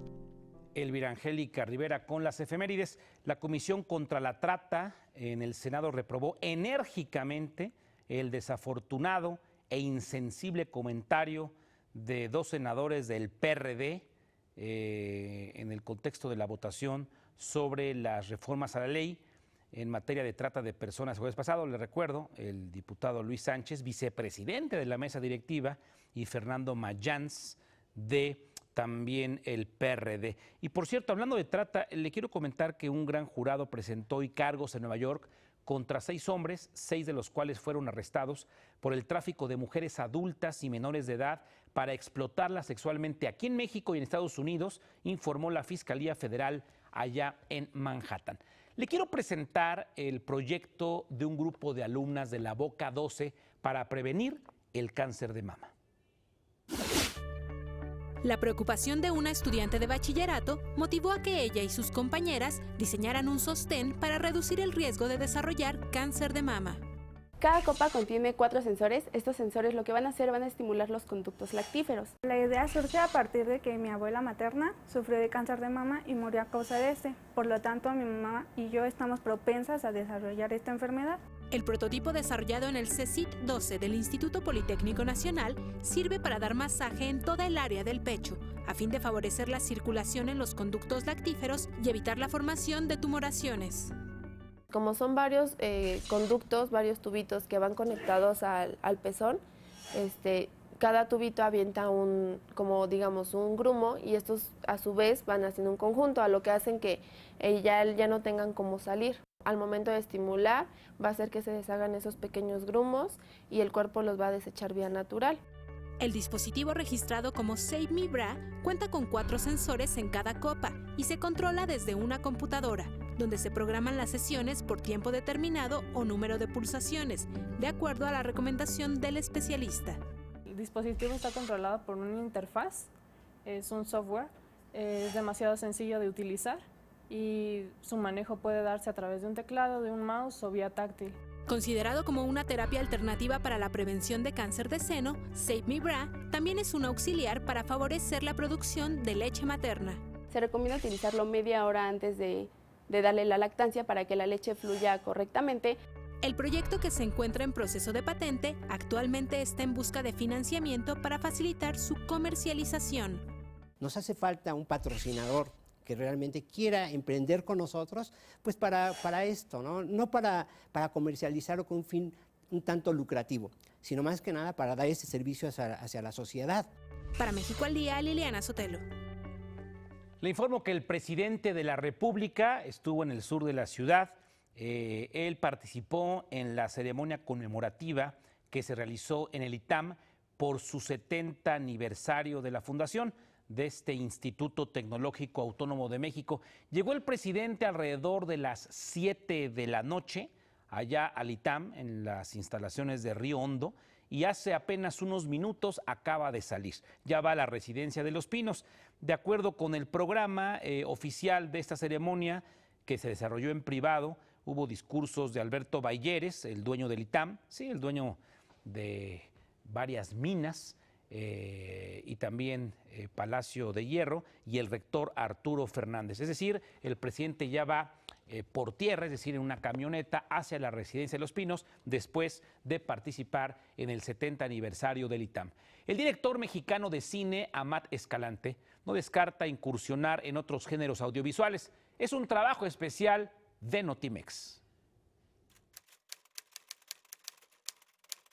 Elvira Angélica Rivera con las efemérides. La Comisión contra la Trata en el Senado reprobó enérgicamente el desafortunado e insensible comentario de dos senadores del PRD eh, en el contexto de la votación sobre las reformas a la ley en materia de trata de personas. El jueves pasado, le recuerdo, el diputado Luis Sánchez, vicepresidente de la mesa directiva, y Fernando Mayans de también el PRD. Y por cierto, hablando de trata, le quiero comentar que un gran jurado presentó hoy cargos en Nueva York contra seis hombres, seis de los cuales fueron arrestados por el tráfico de mujeres adultas y menores de edad para explotarlas sexualmente aquí en México y en Estados Unidos, informó la Fiscalía Federal allá en Manhattan. Le quiero presentar el proyecto de un grupo de alumnas de la Boca 12 para prevenir el cáncer de mama. La preocupación de una estudiante de bachillerato motivó a que ella y sus compañeras diseñaran un sostén para reducir el riesgo de desarrollar cáncer de mama. Cada copa contiene cuatro sensores. Estos sensores lo que van a hacer van a estimular los conductos lactíferos. La idea surge a partir de que mi abuela materna sufrió de cáncer de mama y murió a causa de este. Por lo tanto, mi mamá y yo estamos propensas a desarrollar esta enfermedad. El prototipo desarrollado en el CECIT 12 del Instituto Politécnico Nacional sirve para dar masaje en toda el área del pecho, a fin de favorecer la circulación en los conductos lactíferos y evitar la formación de tumoraciones. Como son varios eh, conductos, varios tubitos que van conectados al, pezón, este, cada tubito avienta un, como digamos, un grumo y estos a su vez van haciendo un conjunto, a lo que hacen que ya, ya no tengan cómo salir. Al momento de estimular va a hacer que se deshagan esos pequeños grumos y el cuerpo los va a desechar vía natural. El dispositivo registrado como Save Me Bra cuenta con cuatro sensores en cada copa y se controla desde una computadora, donde se programan las sesiones por tiempo determinado o número de pulsaciones, de acuerdo a la recomendación del especialista. El dispositivo está controlado por una interfaz, es un software, es demasiado sencillo de utilizar y su manejo puede darse a través de un teclado, de un mouse o vía táctil. Considerado como una terapia alternativa para la prevención de cáncer de seno, Save Me Bra también es un auxiliar para favorecer la producción de leche materna. Se recomienda utilizarlo media hora antes de, de darle la lactancia para que la leche fluya correctamente. El proyecto que se encuentra en proceso de patente actualmente está en busca de financiamiento para facilitar su comercialización. Nos hace falta un patrocinador que realmente quiera emprender con nosotros, pues para, para esto, ¿no? No para, para comercializarlo con un fin un tanto lucrativo, sino más que nada para dar ese servicio hacia, hacia la sociedad. Para México al Día, Liliana Sotelo. Le informo que el presidente de la República estuvo en el sur de la ciudad. Eh, él participó en la ceremonia conmemorativa que se realizó en el ITAM por su 70 aniversario de la fundación de este Instituto Tecnológico Autónomo de México. Llegó el presidente alrededor de las 7 de la noche allá al ITAM, en las instalaciones de Río Hondo, y hace apenas unos minutos acaba de salir. Ya va a la residencia de Los Pinos. De acuerdo con el programa eh, oficial de esta ceremonia, que se desarrolló en privado, hubo discursos de Alberto Balleres, el dueño del ITAM, sí, el dueño de varias minas, eh, y también eh, Palacio de Hierro y el rector Arturo Fernández. Es decir, el presidente ya va eh, por tierra, es decir, en una camioneta hacia la residencia de Los Pinos después de participar en el 70 aniversario del ITAM. El director mexicano de cine, Amat Escalante, no descarta incursionar en otros géneros audiovisuales. Es un trabajo especial de Notimex.